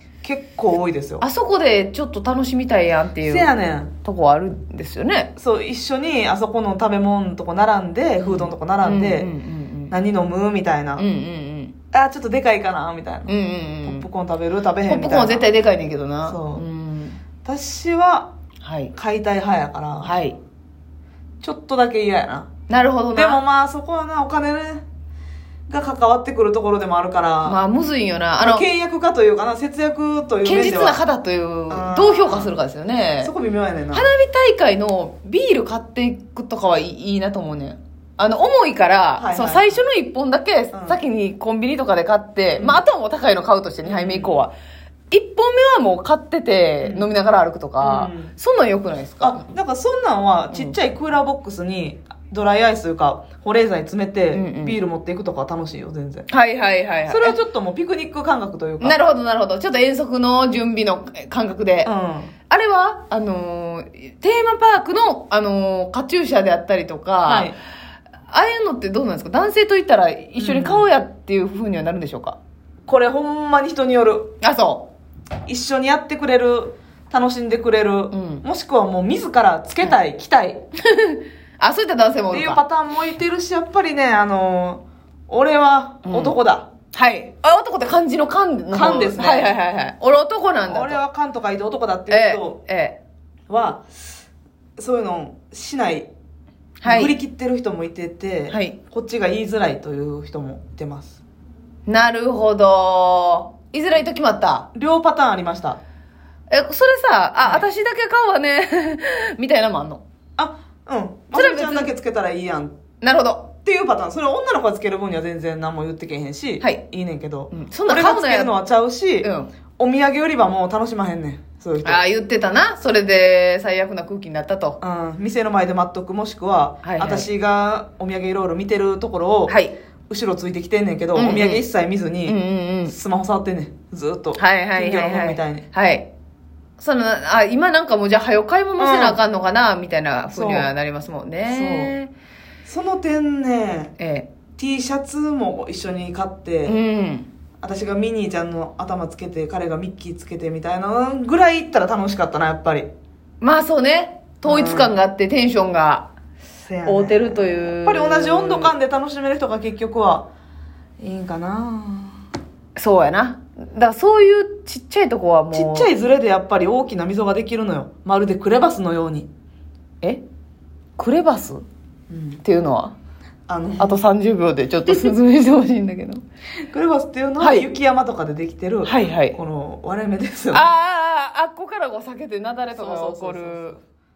結構多いですよあそこでちょっと楽しみたいやんってせいうやねんとこあるんですよねそう一緒にあそこの食べ物のとこ並んでフードのとこ並んで、うんうん何飲むみたいな、うんうんうんあちょっとでかいかなみたいな、うんうんうんうんポップコーン食べる食べへポんッみプコーンはいたな絶対でかいねんけどなそううん私ははい解体派やから、はいちょっとだけ嫌やななるほどなでもまあそこはなお金、が関わってくるところでもあるから、まあむずいんよなあの契約かというかな節約という堅面で実はな方というあーどう評価するかですよねそこ微妙やねんな花火大会のビール買っていくとかはいいいいなと思うねん。あの、重いから、いはいその最初の1本だけうん先にコンビニとかで買って、うんまあ、あとはもう高いの買うとして2杯目以降は。1本目はもう買っててうん飲みながら歩くとか、うんそんなん良くないですかあだからそんなんはんちっちゃいクーラーボックスにドライアイスというか保冷剤詰めてうんうんビール持っていくとかは楽しいよ全然はいはいはいはい。それはちょっともうピクニック感覚というかなるほどなるほど。ちょっと遠足の準備の感覚で。うあれは、あのーテーマパークの、あのーカチューシャであったりとか、はいああいうのってどうなんですか男性と言ったら一緒に買おうやっていうふうにはなるんでしょうか、んこれほんまに人によるあ、そ一緒にやってくれる楽しんでくれる、んもしくはもう自らつけたい、着たいっあ、そういった男性もおてるいうか。パターンもいてるし、やっぱりね、あの俺は男だ。はい。あ、男って漢字の漢の方漢ですねはいはいはいはい。俺男なんだと。俺は缶とかいて男だっていうえ人え、えは、そういうのしない、え。は振りい。切ってる人もいてて、はいこっちが言いづらいという人もいてます。なるほど。いずれいと決まった。両パターンありました。え、それさ、あ、私だけ買うわね。 みたいなのもあんの。あ、うん。まそれはさ別にみちゃんだけつけたらいいやんっなるほど。ていうパターン。それは女の子がつける分には全然何も言ってけへんし、はい、いいねんけど。うんそんな俺買がうつのけやるのはちゃうし、うん。お土産売り場も楽しまへんねん。そういう人。ああ、言ってたな。それで最悪な空気になったと。うん、店の前で待っとくもしくは、はいはい私がお土産いろいろ見てるところを、はい。後ろついてきてんねんけど、うんうんお土産一切見ずうんに、うんうん。スマホ触ってんねんずーっとはいはい金魚はのいは本い。みたいにはい。その、あ、今なんかもうじゃあ、早買い物せなあかんのかな、みたいなふうにはなりますもんね。その点ねえ T シャツも一緒に買っえ。て、うん。私がミニーちゃんの頭つけて彼がミッキーつけてみたいなぐらいいったら楽しかったなやっぱりまあそうね。統一感があって、テンションがせやね合うてるという。やっぱり同じ温度感で楽しめる人が結局はいいんかなそうやな。だからそういうちっちゃいとこはもう。ちっちゃい。いズレでやっぱり大きな溝ができるのよまるでクレバスのように、えクレバスっうん、ていうのはあのあと30秒でちょっと説明してほしいんだけ ど。クレバスっていうのははい雪山とかでできてる、はいはい。この割れ目ですよねああ、あっこからお酒で雪崩とかが起こそうそうそうそる。